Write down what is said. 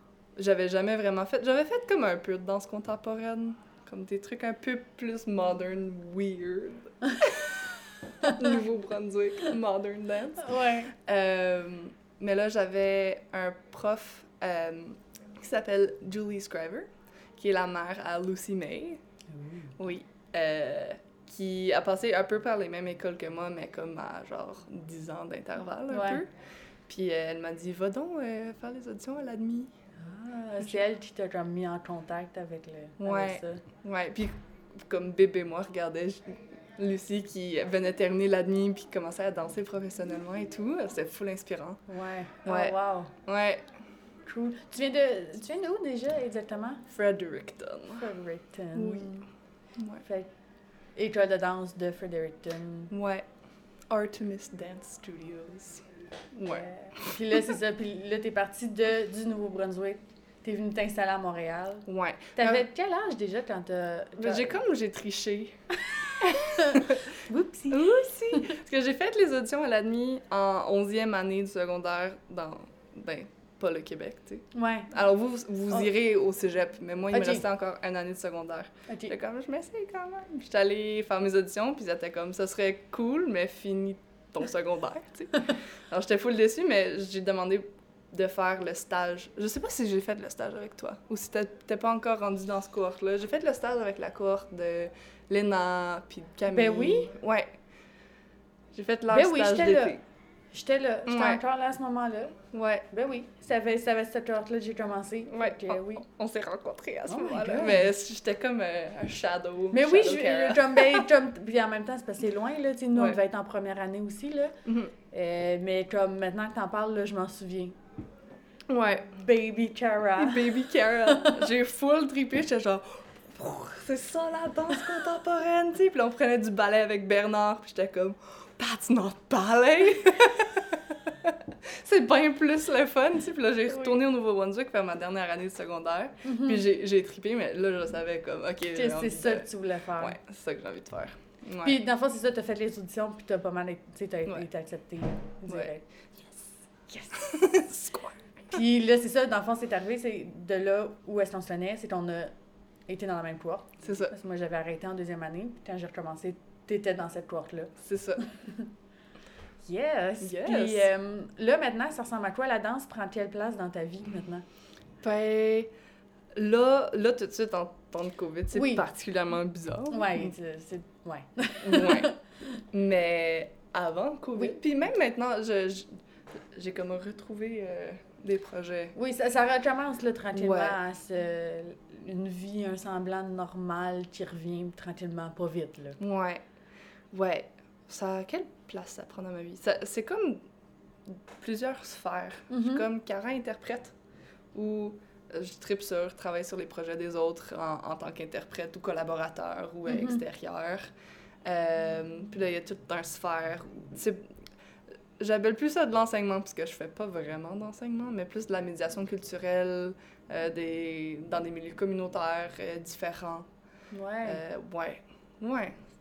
j'avais jamais vraiment fait. J'avais fait comme un peu de danse contemporaine, comme des trucs un peu plus modern, weird. Nouveau-Brunswick, modern dance. Ouais. Euh, mais là, j'avais un prof euh, qui s'appelle Julie Scriver, qui est la mère à Lucy May. Oui. Euh, qui a passé un peu par les mêmes écoles que moi, mais comme à genre 10 ans d'intervalle, un Ouais. peu. Puis euh, elle m'a dit Va donc euh, faire les auditions à la demi. Ah, c'est elle qui t'a comme mis en contact avec le. Ouais. Avec ça. Ouais, puis comme bébé, moi, regardais j- Lucie qui venait terminer la demi puis commençait à danser professionnellement et tout. C'était full inspirant. Ouais. Ouais. Oh, wow. Ouais, Cool. Tu viens de. Tu viens d'où déjà exactement? Fredericton. Fredericton. Oui. Ouais. Fait que, école de danse de Fredericton. Ouais. Artemis Dance Studios. Ouais. Euh, Puis là, c'est ça. Puis là, t'es parti de, du Nouveau-Brunswick. T'es venu t'installer à Montréal. Ouais. Euh, T'avais quel âge déjà quand t'as. Mais j'ai comme j'ai triché. Oupsie. Moi aussi! Parce que j'ai fait les auditions à l'admi en 11e année du secondaire dans. Ben, pas le Québec, tu sais. Ouais. Alors vous, vous Oh. irez au cégep, mais moi, il Ok. me restait encore une année de secondaire. Ok. J'étais comme, je m'essaye quand même. J'étais allée faire mes auditions, puis ils étaient comme, ça serait cool, mais finis ton secondaire, tu sais. Alors j'étais full déçue, mais j'ai demandé de faire le stage. Je sais pas si j'ai fait le stage avec toi, ou si t'as- t'es pas encore rendu dans ce cohorte-là. J'ai fait le stage avec la cohorte de Léna, puis de Camille. Ben oui. Ouais. J'ai fait leur Ben oui, stage j'étais là. d'été. J'étais là, j'étais Ouais. encore là à ce moment-là. Ouais, Ben oui, ça fait, ça fait cette heure-là que j'ai commencé. ouais. Oh. Fait que, on oui. on s'est rencontrés à ce Oh my moment-là. God. Mais j'étais comme euh, un shadow. Mais oui, shadow Kara. je, Jump Bay, Jump. Puis en même temps, c'est parce que c'est loin, là. tu sais, Nous, Ouais. on devait être en première année aussi, là. Mhm. Euh, mais comme maintenant que t'en parles, là, je m'en souviens. Ouais. Baby Chara. Baby Kara. J'ai full trippé, j'étais genre c'est ça la danse contemporaine, tu sais. Puis là, on prenait du ballet avec Bernard, puis j'étais comme that's not ballet. c'est bien plus le fun, tu sais. Puis là, j'ai Oui. retourné au Nouveau-Brunswick faire ma dernière année de secondaire. Puis j'ai- j'ai trippé, mais là, je savais comme OK, j'ai Que c'est envie ça de- que tu voulais faire. Ouais, c'est ça que j'ai envie de faire. Ouais. Puis dans le fond, c'est ça, t'as fait les auditions, puis t'as pas mal été, tu sais, t'as Ouais. été acceptée direct. Square. Puis là, c'est ça, dans le fond, c'est arrivé, c'est de là où est-ce qu'on se connaît, c'est qu'on a été dans la même cohorte. C'est ça, Parce que moi, j'avais arrêté en deuxième année, puis quand j'ai recommencé, t'étais dans cette cohorte-là. c'est ça. Yes! Yes. Puis euh, là, maintenant, ça ressemble à quoi? La danse prend quelle place dans ta vie, maintenant? Ben, là, là, tout de suite, en temps de COVID, c'est Oui. particulièrement bizarre. Ouais, c'est... c'est- Ouais. Ouais. Mais avant COVID. Puis même maintenant, je, je- j'ai comme retrouvé euh, des projets. Oui, ça, ça recommence là, tranquillement Ouais. à se- une vie, un semblant normal qui revient tranquillement, pas vite. Là. Ouais. Ouais. Ça, quelle place ça prend dans ma vie? Ça- c'est comme plusieurs sphères. Mhm. Comme Cara interprète, où euh, je tripe sur, travaille sur les projets des autres en, en tant qu'interprète ou collaborateur ou euh, Mhm. extérieur. Euh, puis là, il y a toute une sphère. où- c'est- J'appelle plus ça de l'enseignement, parce que je fais pas vraiment d'enseignement, mais plus de la médiation culturelle euh, des, dans des milieux communautaires euh, différents. Ouais. Euh, ouais. Ouais.